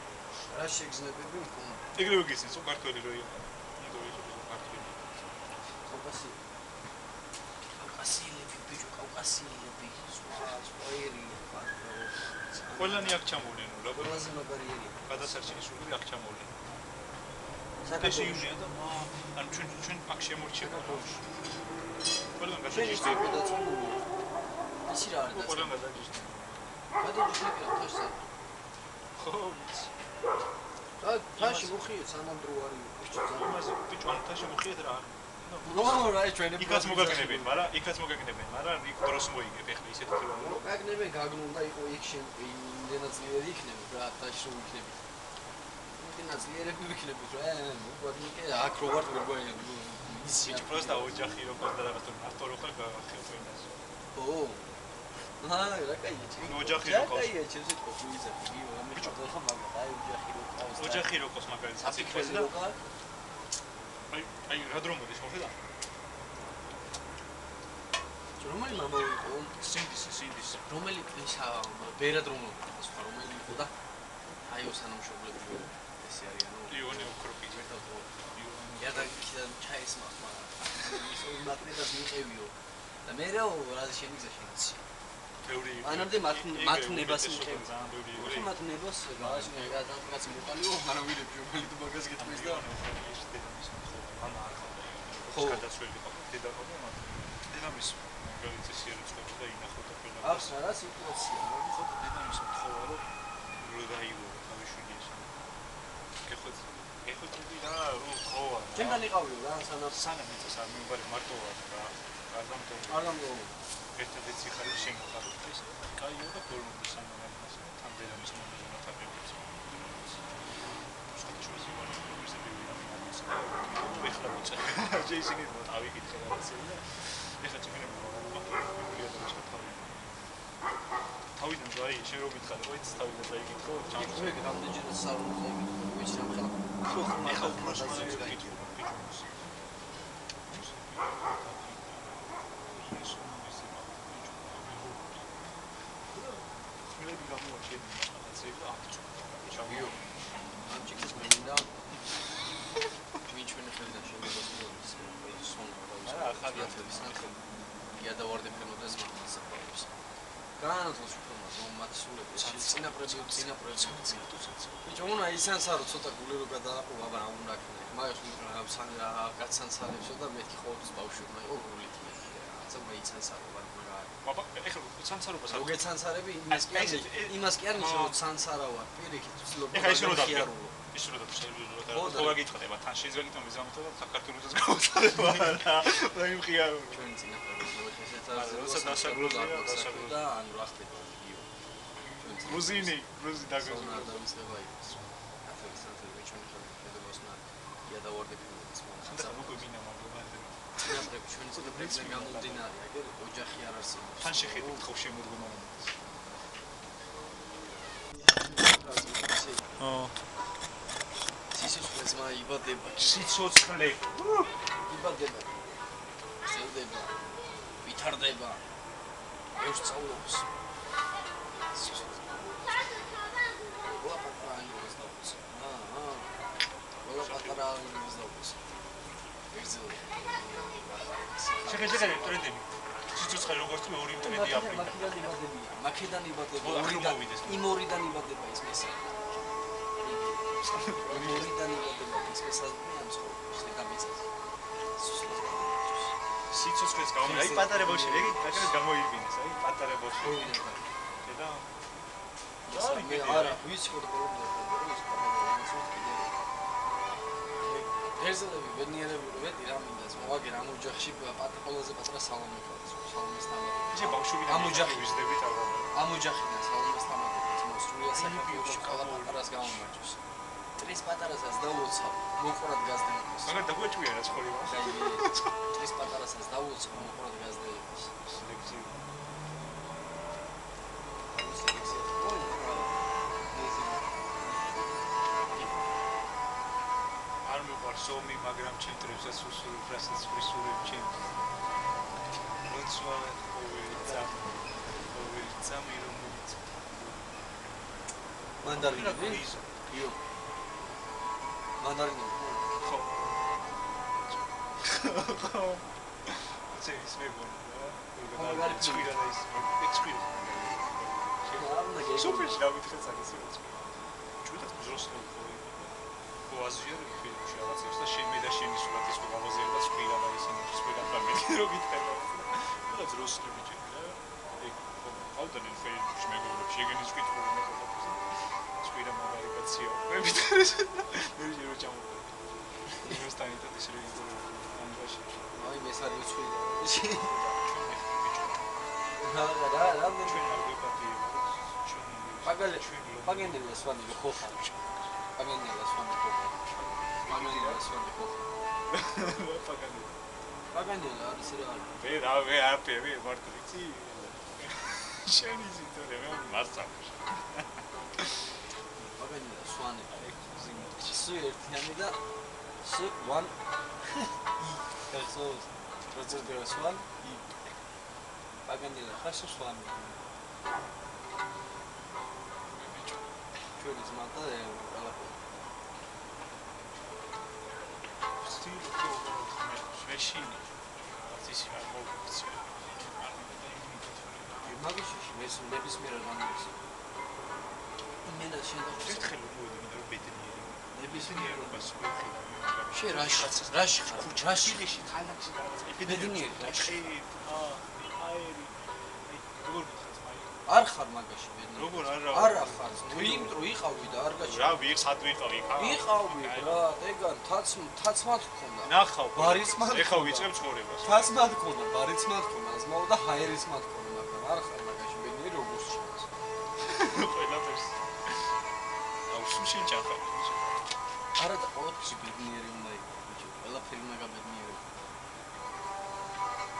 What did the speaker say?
რა შეგზნებები მქონდა? ეგრევე გიხსნეს ო ქართველი რო იყო ნუ ვიცი ქართველი კავკასი კავკასიელები ბიჭო კავკასიელები. სხვა ერია ყველანი აქ ჩამოვლენ რა ყველაზე მაგარიერი. გადასარჩენის უგრი აქ ჩამოვლენ საქართველოს იუნია და მა ან ჩვენ ჩვენ აქ შემორჩება ყველან გადაჭიშტები და ცნობილი ისი რა არის ყველან გადაჭიშტები გადაჭიშტები რა თასა ხო და თაში მოხიე სანამდრო არის ბიჭო იმაზე ბიჭო თაში მოხიეთ რა არის. ნო რა ჩვენი იქაც მოგაგნებენ, მაგრამ იქაც მოგაგნებენ, მაგრამ იქ დროს მოიგებ ახლა ისეთ რომ მოგაგნებენ, გაგნულდა იყო იქ შენ იმდენად ძლიერი იქნები რა, რომ იქნები. ხალხი ნაძლიერები ვიქნებით რა უყოდ მიკე აქ რო ვარ გვერგვარი ისიც პროსტა ოჯახი რო ყავს და რაღაც თუ ავტორ ხო ხელფერდას ო აი რა кайია ჩემ ოჯახი რო ყავს кайია ჩემს კოპიზე იო მე ხარ ხა მაგა აი ოჯახი რო ყავს ოჯახი რო ყავს მაგალითად აფიქრს და აი აი რა დრომოდის ხო ხედა რომელი მამა იყო? სინდისი, სინდისი. რომელი ისა ბერად რომელი იყო სხვა რომელი იყო და აიო სანამშობლები იყო. ესე არიანო იონი უკროპი ერთად იონი გადაგიქიდან ჩაის მახმა ისო მაკნეტას მიყევიო და მე რა რა შემიგზა შემიცი ბევრი ანამდე მათ მათუნებას მიყევი ძალიან ბევრი მათუნებას გააჟინე რა რაღაც მოყალიო არავინებს რომელი თუ მაგას გეტყვის და დედამის მამა არ ხო გადასვლილი ყო დედამი მათ დედამის მაგალითი სიერწყობდა ინახოთ აფერა აქვს რა სიტუაცია ხო დედამის მთხოვა რომ რაილო ჩემთან იყავიო რა სანამ სანამ იწეს არ მიუღარი მარტო რა არ დამტო არ გამგონო ერთადერთი სიხარი შენ ხარ ეს კაიო და ბოლომდე სანამ არ მას თან დედამის თაბებს შეჩვენე ვარ ისეთი ვიღა ეხლა მოწე ჯეისინი მოტავი კითხე რა ისე და ეხლა ჩემი თავიდან ჯარი შენ რო გითხარ ოიც თავიდან დაიკითხო იქ მე გამდეჯერა საუბარი ვიცი რა ხა ხო ხმა ეხლა ხმა მაშინ და გაიქრო ჩავიო ამ ჩიქს მინდა მიჩვენე ხელიდან შემოგოს სონა არა, ახალი ათების ნახე იადავარდე ფენოდეს მაგას საფარებს განათლოს უფრო რომ მათ სულები წინაპრები წინაპრები ისანსარო ცოტა გულერო გადააყო აბა რა უნდა ქნა მაგას უნდა სან რა გაცანცალებსო და მეთქი ბავშვი უნდა იყო გულით ცა მე ისანსარო ვარ მაგა აბა ეხლა სამსარობას არ მოგეცანცარები იმას კი არ იმას კი არ ნიშნავს რომ ცანცარა ვარ პირიქით ვცდილობ ეხლა ის რო ხიარულო. ის რო და შეიძლება ხო, გაგიტყდება თან შეიძლება გითხრა მიზამთო და საქართველოსაც გავუწარება რა. და იმ ხიარო ჩვენ წინაპრები ესეც არა, არის როცა დასაგროზია, დასაგროზია. და ან რა ხდება გრუზინი გრუზი ზონა დაგეზრდა და მისება იყოს ხანდა მომხდარა უკვე მინა მაგობა წინაპრები ჩვენ წინაპრები გამომდინარე აგერ ოჯახი არ არსებობს. თან შეხედეთ ხო შემოდგომა ო. სიცოცხლეს მა იბადება. სიცოცხლე. იბადება. ზევდება ვითარდება. ექვს სწავლობს ყველა პატარა ანგლოს დაუწ აა აა დაუწ ეგზელ შეხედე შეხედე ტრენდები სიცოცხლე როგორც მე ორი ტრენდი აფრიკა. მაქედან იბადება იმ ორიდან იბადება ის მესა იმ ორიდან იბადება ის მესა ამ ცხოვრებას შეგამიწეს სიცოცხლეს გამო აი პატარა ბავშვი ეგ აკეთებს გამოიβინეს აი პატარა ბავშვი და და არა ვიცი ხო პრობლემა ის ერზელები ბედნიერები რო მეტი რა მინდა მოვაგე რა ოჯახში პატარა ყველაზე პატარა სალომე ყავს სალომეს თამაში ისე ბავშვი ამ ოჯახი. ვიზდებით აღარ ამ ოჯახიდან სალომეს თამაში მოსულია საქართველოს კალა პატარას გამომარჯოს ტრის პატარასაც დაუოცა მოყვრად გაზდებას მაგრამ დაგვეჭვია რა ცხოვრება ტრის პატარასაც დაუოცა მოყვრად გაზდებას სლექცია სომი მაგრამ ჩემტრებსაც უსური ფრასაც ვისურებ ჩემ როცა ყოველცა ყოველცა მირომიც მანდარინები? იზო იო. მანდარინები? ხო. ცეის მეგონა ხო, რა მაგარი ცხვირა და ის ექსპირიენს არ უნდა გეკითხო სოფელში რა გითხეთ საკითხს ჩვენაც ბჟოსნო აზიერ ფილმში რაღაცებს და შენ მე და შენი სურათის ხო გამოზიარ და სპირა და ისინი სპირა და მე რო გითხეთ და ძროსნო ბიჭი რა ეგ ავდან ფილმში მეგობრებს შეგენის კითხული მე ხო სპირა მაგარი კაცია მე ვიტყვის მე რო ჩამოვიდა. იმას თანიტად ის რეგისტრ ანგაში აი მესარი უცხოა ჩვენ რა რა რა მე ჩვენ არ ვიპატიებ ჩვენ პაგალე ჩვენ პაგენდელი სვანი ხო ხარ პაგენდელი სვანი ხო ხარ პაგენდელი სვანი ხო ხარ პაგანი პაგენდელი არის რა არის მე რა მე აფე მე მარტო ვიცი შენი ისტორია მე მარცხავს. მაგანი და სვანი. სუ ერთიანი და სუ one i. გახსოვს? პროცედურა სვან i. მაგანი და ხაშო სვანი. ჩვენი ძმა და ყველაფერი. სტილი შეშინი. ის არ მოგწია. არ მოგწია. მაგიში მე ნებისმიერ რამეს. იმენა შენ და ერთხელ მოვიდი მე ბედნიერი. ნებისმიერ ნებისმიერობას ვიხილ. შე რაში რაში ხარ? რაში ხილში ქალაქში რაღაც ბედნიერი რაში? აა არ ხარ მაგაში ბედნიერი. როგორ არა? არა ხარ. თუ იმ დრო იყავი და არ გაჩი. რა ვიღ სად ვიყავი ხა? იყავი რა, ეგან თაც თაცმად ქონდა. ნახავ. ბარის მან ეხა ვიწებ ცხოვრებას. თაცმად ქონდა, ბარიც მად ქონდა, ზმაო და ჰაერის მად ქონდა, მაგრამ არ ხარ მაგაში ბედნიერი როგორც შენს. ყველაფერს. აუ სუშინ ჩახა. არა და ყოველთვის ბედნიერი უნდა იყოს,